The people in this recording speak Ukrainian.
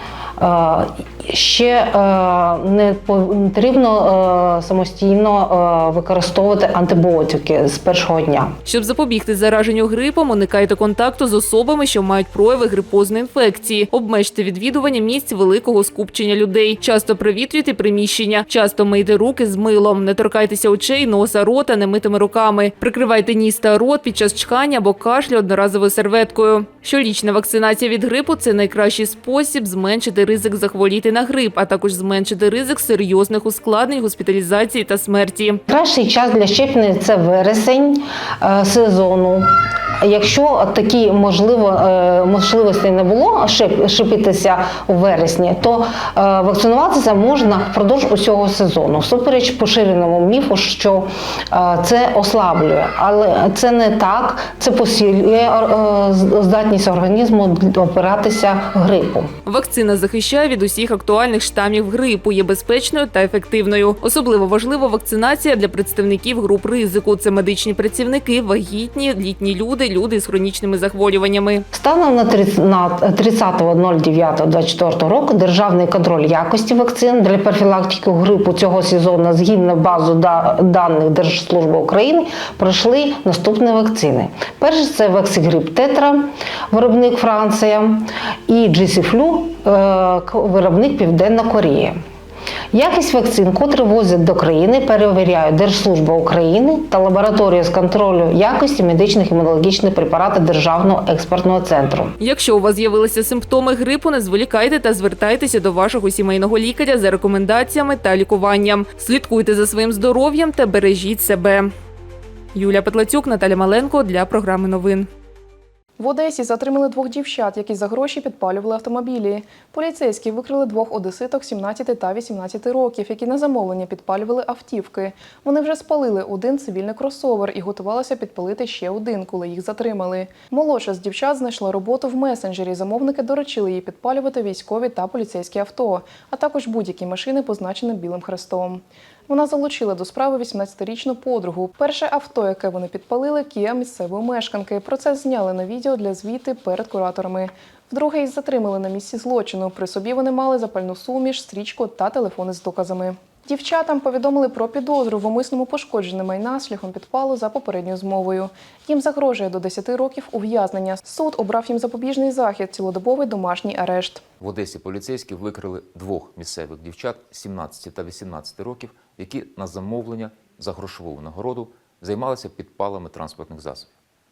Ще е, не потрібно е, самостійно е, використовувати антибіотики з першого дня. Щоб запобігти зараженню грипом, уникайте контакту з особами, що мають прояви грипозної інфекції. Обмежте відвідування місць великого скупчення людей. Часто привітрюйте приміщення, часто мийте руки з милом, не торкайтеся очей, носа, рота немитими руками. Прикривайте ніс та рот під час чхання або кашлю одноразовою серветкою. Щорічна вакцинація від грипу це найкращий спосіб зменшити ризик захворіти на грип, а також зменшити ризик серйозних ускладнень, госпіталізації та смерті. Кращий час для щеплення це вересень е, сезону. Якщо такі можливо е, можливості не було шипитися у вересні, то е, вакцинуватися можна впродовж усього сезону. Всупереч поширеному міфу, що е, це ослаблює, але це не так. Це посилює здатність організму опиратися грипу. Вакцина захищає від усіх актуальних штамів грипу, є безпечною та ефективною. Особливо важлива вакцинація для представників груп ризику. Це медичні працівники, вагітні, літні люди, люди з хронічними захворюваннями. Станом на 30 на 30.09.24 року державний контроль якості вакцин для профілактики грипу цього сезону згідно базу да- даних Держслужби України пройшли наступні вакцини. Перший це Вексигрип Тетра, виробник Франція, і GC-Flu, е, виробник Південна Корея. Якість вакцин, котрі возять до країни, перевіряють Держслужба України та лабораторія з контролю якості медичних і імунологічних препаратів Державного експертного центру. Якщо у вас з'явилися симптоми грипу, не зволікайте та звертайтеся до вашого сімейного лікаря за рекомендаціями та лікуванням. Слідкуйте за своїм здоров'ям та бережіть себе. Юлія Петлацюк, Наталя Маленко для програми новин. В Одесі затримали двох дівчат, які за гроші підпалювали автомобілі. Поліцейські викрили двох одеситок 17 та 18 років, які на замовлення підпалювали автівки. Вони вже спалили один цивільний кросовер і готувалися підпалити ще один, коли їх затримали. Молодша з дівчат знайшла роботу в месенджері. Замовники доручили їй підпалювати військові та поліцейські авто, а також будь-які машини, позначені білим хрестом. Вона залучила до справи 18-річну подругу. Перше авто, яке вони підпалили, Кія місцевої мешканки. Про це зняли на відео для звіти перед кураторами. Вдруге їх затримали на місці злочину. При собі вони мали запальну суміш, стрічку та телефони з доказами. Дівчатам повідомили про підозру в умисному пошкодженні майна шляхом підпалу за попередньою змовою. Їм загрожує до 10 років ув'язнення. Суд обрав їм запобіжний захід, цілодобовий домашній арешт. В Одесі поліцейські викрили двох місцевих дівчат 17 та 18 років, які на замовлення за грошову нагороду займалися підпалами транспортних засобів.